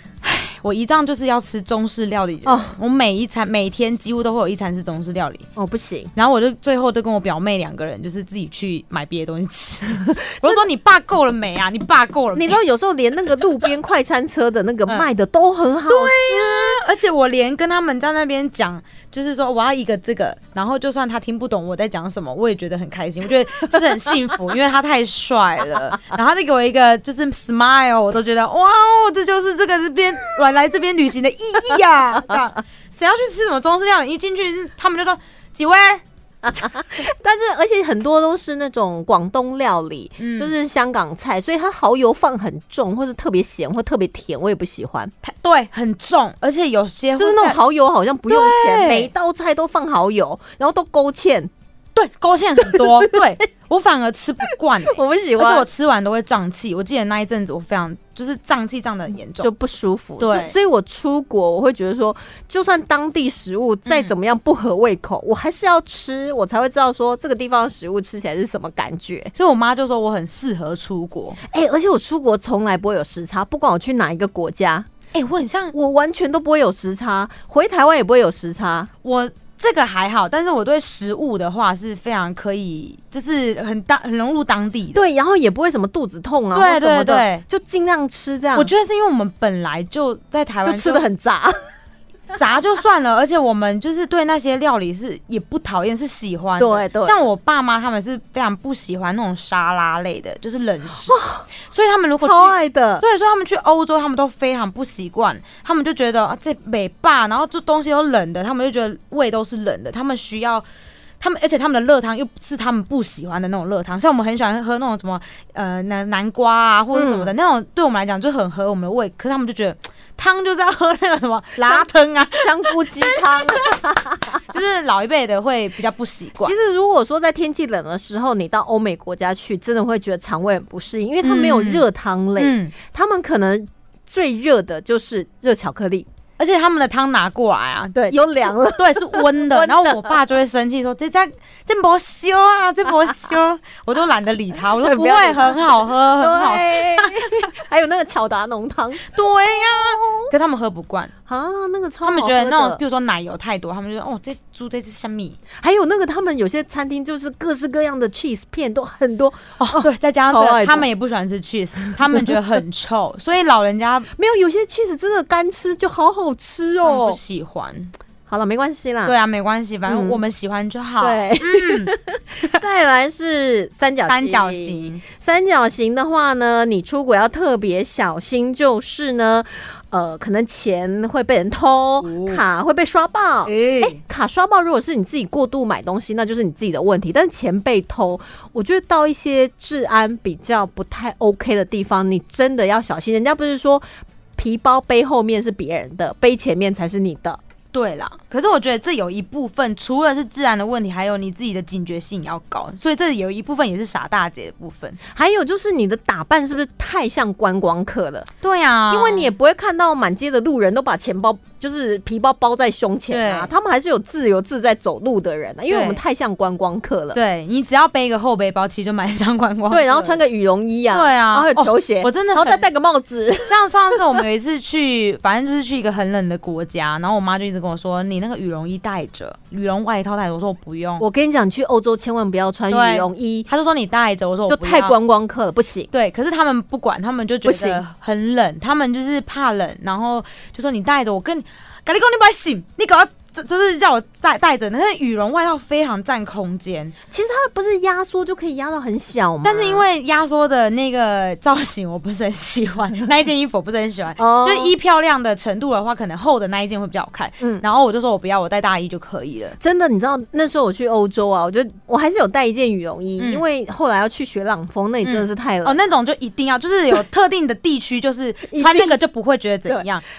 我一仗就是要吃中式料理的人哦我每一餐每天几乎都会有一餐是中式料理，哦不行，然后我就最后都跟我表妹两个人就是自己去买别的东西吃。 我就说你爸够了没啊？你爸够了没？你知道有时候连那个路边快餐车的那个嗯卖的都很好吃，而且我连跟他们在那边讲，就是说我要一个这个，然后就算他听不懂我在讲什么，我也觉得很开心，我觉得就是很幸福，因为他太帅了。然后他就给我一个就是 smile，我都觉得哇哦，这就是这个这边来来这边旅行的意义啊！这样谁要去吃什么中式料理，一进去他们就说几位，但是而且很多都是那种广东料理，嗯就是香港菜，所以它蚝油放很重，或是特别咸或特别甜，我也不喜欢。他对，很重，而且有些会就是那种蚝油好像不用钱，对每一道菜都放蚝油，然后都勾芡，对勾芡很多，对我反而吃不惯、欸。我不喜而且我欢，吃完都会胀气，我记得那一阵子我非常就是胀气胀的很严重就，不舒服。对所以所以我出国我会觉得说，就算当地食物再怎么样不合胃口，我还是要吃，我才会知道说这个地方的食物吃起来是什么感觉。所以我妈就说我很适合出国。哎、而且我出国从来不会有时差，不管我去哪一个国家，哎、我很像我完全都不会有时差，回台湾也不会有时差。我这个还好，但是我对食物的话是非常可以，就是很当很融入当地的。对，然后也不会什么肚子痛啊，对或什么的对对就尽量吃这样。我觉得是因为我们本来嗯就在台湾就吃的很 杂，杂就算了，而且我们就是对那些料理是也不讨厌，是喜欢的。对对像我爸妈他们是非常不喜欢那种沙拉类的，就是冷食，所以他们如果去超爱的。对，所以他们去欧洲，他们都非常不习惯，他们就觉得啊，这美霸，然后这东西都冷的，他们就觉得胃都是冷的，他们需要。他们而且他们的热汤又是他们不喜欢的那种热汤，像我们很喜欢喝那种什么呃南南瓜啊或者什么嗯的、那种，对我们来讲就很合我们的胃。可是他们就觉得汤就是要喝那 个什么拉汤啊，香菇鸡汤。啊就是老一辈的会比较不习惯其。实如果说在天气冷的时候，你到欧美国家去，真的会觉得肠胃很不适应，因为它没有热汤类，嗯，他们可能最热的就是热巧克力，而且他们的汤拿过来啊，对，又凉 了。对，是温的。 温的然后我爸就会生气说：“这家这没修 啊，这没修。”我都懒得理他，我对说：“不 不要理会，他很好喝，很好。对， 还有那个巧达浓汤”对呀、可他们喝不惯，啊，那个超他们哦好觉得喝那的种，比如说奶油太多，他们就说：“哦，这猪这只像米还有那个他们有些餐厅就是各式各样的 cheese 片都很多，哦。” 对，再加上超这爱个，的他们也不喜欢吃 cheese，他们觉得很臭，所以老人家没有有些 cheese 真的干吃就好好吃他嗯们不哦。喜 欢。好了，没关系啦。对啊，没关系，反正嗯我们喜欢就好。嗯对， 再来是三角三角。形，三角形的话呢，你出国要特别小心，就是呢，呃，可能钱会被人偷，卡会被刷爆。诶，哎，卡刷爆，如果是你自己过度买东西，那就是你自己的问题。但是钱被偷，我觉得到一些治安比较不太 OK 的地方，你真的要小心。人家不是说皮包背后面是别人的，背前面才是你的。对啦，可是我觉得这有一部分除了是自然的问题，还有你自己的警觉性也要高，所以这有一部分也是傻大姐的部分。还有就是你的打扮是不是太像观光客了？对啊，因为你也不会看到满街的路人都把钱包就是皮包包在胸前啊，对他们还是有自由自在走路的人啊，因为对我们太像观光客了。对你只要背一个后背包，其实就蛮像观光客。对，然后穿个羽绒衣啊，对啊然后还有球鞋，我真的然后很再戴个帽 子，像上次我们有一次去， 反正就是去一个很冷的国家，然后我妈就一直跟我说：“你那个羽绒衣带着，羽绒外套带着。”我说：“我不用。我跟你讲，去欧洲千万不要穿对羽绒”衣，她就说：“你带着。”我说：“我就不太要观光客了，不行。对，可是他们不管，他们就觉不行得很冷，他们就是怕冷，然后就说你带着我跟你，赶紧跟你把醒，你搞到就就是叫我带带着，那个羽绒外套非常占空间，其实它不是压缩就可以压到很小吗？但是因为压缩的那个造型我不是很喜欢，那一件衣服我不是很喜欢， 哦就是衣漂亮的程度的话，可能厚的那一件会比较好看，嗯然后我就说我不要，我带大衣就可以了，真的，你知道那时候我去欧洲啊，我就我还是有带一件羽绒衣，嗯因为后来要去雪朗峰，那里真的是太冷。哦，那种就一定要，就是有特定的地区，就是一穿那定个就不会觉得 怎样，